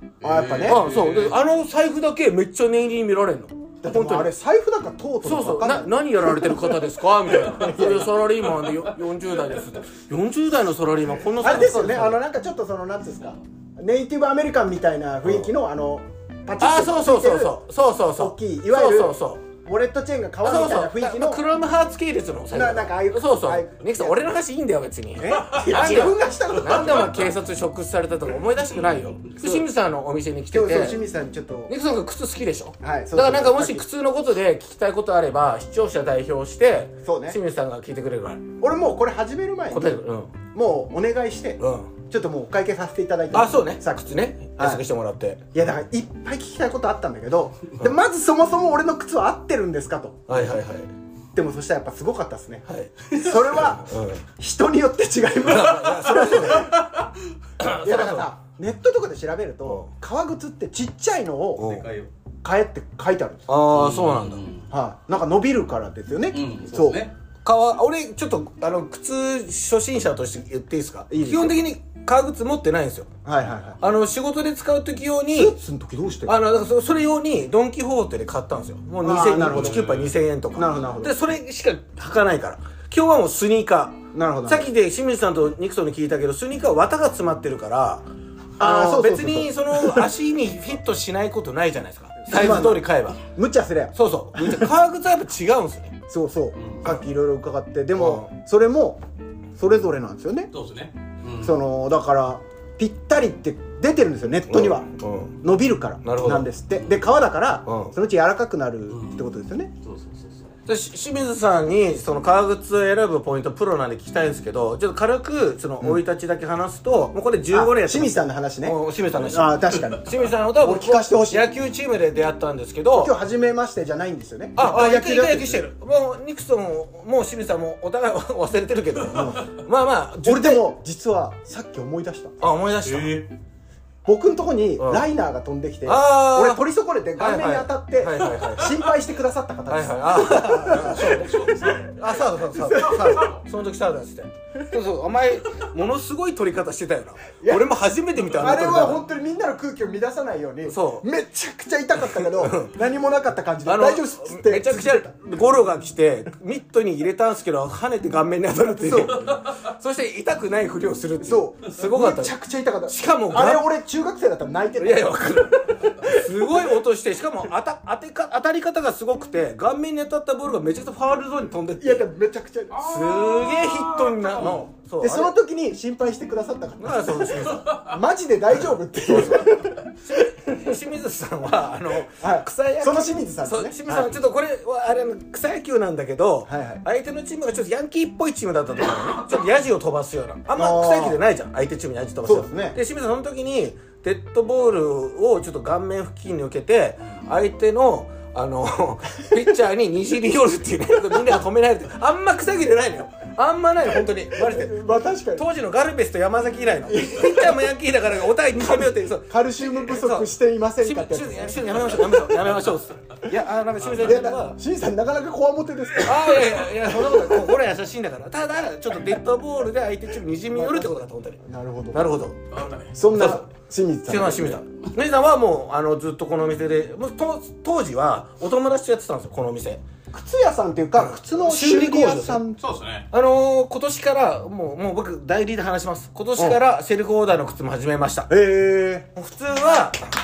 あやっぱね。あそうであの財布だけめっちゃ念入りに見られんのだっても本うあ当れに財布だからとうとうそうそうわかんないな何やられてる方です かみたいな「それサラリーマンでよ40代です」って40代のサラリーマンこんなあれですよ使ね、あのなんかちょっとそのなんていうんですか、ネイティブアメリカンみたいな雰囲気のあのパチあッーそうとそうついそてるうそうそうそうそう大きいいわゆるそうそうそうウォレットチェーンが変あわそるうみたいそうまな雰囲気のあクロムハーツ系列の財布ななんかああいうそうそああいううネキさん俺の話いいんだよ別にえいや 自分がしたことないなんでお前警察に職質されたとか思い出したくないよ清水さんのお店に来て今日てそう清水さんにちょっとネクソン君靴好きでしょはいそうそうだからなんかもし靴のことで聞きたいことあれば視聴者代表してそうね清水さんが聞いてくれるから俺もうこれ始める前に答えてくれうんもうお願いして、うんちょっともうお会計させていただいてあそうねさっき靴ねはい安くしてもらっていやだからいっぱい聞きたいことあったんだけどでまずそもそも俺の靴は合ってるんですかとはいはいはいでもそしたらやっぱすごかったですねはいそれはうん人によって違いますそれはそうだよ いやだからさネットとかで調べると革靴ってちっちゃいのをうん買えって書いてあるんですよああそうなんだはい、なんか伸びるからですよね、うん、そそううですね。革俺ちょっとあの靴初心者として言っていいですかいいです基よ本的に革靴持ってないんですよはいはいはあの仕事で使う時用いスーにツの時どうしてるあのだからそそれ用にドン・キホーテで買ったんですよもうあーな2000るほ円どチキュッパ2000円とかなるほどなるほどでそれしか履かないから今日はもうスニーカーなるほどさっきで清水さんとニクソンに聞いたけどスニーカーは綿が詰まってるからあーあそのうそうそう別そうにその足にフィットしないことないじゃない ですかサイズ通り買えば無茶すればそうそう革靴はやっぱ違うんですね そうそう、さっきいろいろ伺ってでも、うそれもそれぞれなんですよね、そうですね。うん。そのだからぴったりって出てるんですよネットには、うんうん伸びるからなるほどなんですってで皮だかうら、んそのうち柔らかくなるってことですよね、そうそうそうそう。でし清水さんにその革靴を選ぶポイントプロなんで聞きたいんですけどちょっと軽くその生い立ちだけ話すと、もうこれあ15年やって清水さんの話ねお清水さんの話あー確かに清水さんのことは僕俺聞かせてほしい野球チームで出会ったんですけど今日初めましてじゃないんですよねあ、あ、野球、野だ球してる。もう、ニクソンも、もう清水さんも、お互い 忘れてるけど。まあまあ、俺10で回。も実はさっき思い出したあ、思い出した。僕のとこにうんライナーが飛んできてあー俺取り損ねては顔い面はいに当たってはいはいはい心配してくださった方はでいすはい。あ、あ、そうそうそうそう。そうその時サードやってて。そうそう、お前、ものすごい取り方してたよな。や俺も初めて見たあれは本当当にみんなの空気を乱さないようにそうめちゃくちゃ痛かったけど何もなかった感じであ大の丈夫っすっつってめちゃくちゃゴロが来てミットに入れたんですけど跳ねて顔面に当たるっていうそうそして痛くないふりをするっていうそうすごかっためちゃくちゃ痛かったしかもあれ俺中学生だったら泣いてたいやいや、わかる。すごい音して、しかも当た当てか当たり方がすごくて、顔面に当たったボールがめちゃくちゃファールゾーンに飛んでって、いすげやえでもめちゃくちゃヒットになるの。そうでそのあれ時に心配してくださった方 まあそうですね。マジで大丈夫っていう清水さんはあの、はい草野球その清水さんでそすうね清水さんはちょっとこれはあれ草野球なんだけど、はいはい相手のチームがちょっとヤンキーっぽいチームだったとかね ちょっとヤジを飛ばすようなあんま草野球じゃないじゃん相手チームにヤジ飛ばすよそうですねで清水さんその時にデッドボールをちょっと顔面付近に受けて相手のあの ピッチャーににじり寄るっていうねみんなが止められてあんま草野球じゃないのよあんまないの本当にマジでまあ確かに当時のガルベスと山崎以来のピッチャーもヤンキーだからお互いに攻めようってそうカルシウム不足していませんかってやつ清水さんやめましょうやめましょうやめましょうっつっていやあなんか清水いやさんだは新さんなかなかこわもてですからあいやいやいやそんなことない心は優しいんだからただちょっとデッドボールで相手チームにじみ寄るってことだと本当になるほどなるほどあったねそんなそう清水さん清水さん清水さん清水さんはもうあのずっとこのお店でもうと当時はお友達とやってたんですよこのお店靴屋さんっていうか靴の修理屋さんそうですねあのー、今年からもうもう僕代理で話します今年からセルフオーダーの靴も始めましたへえ普通は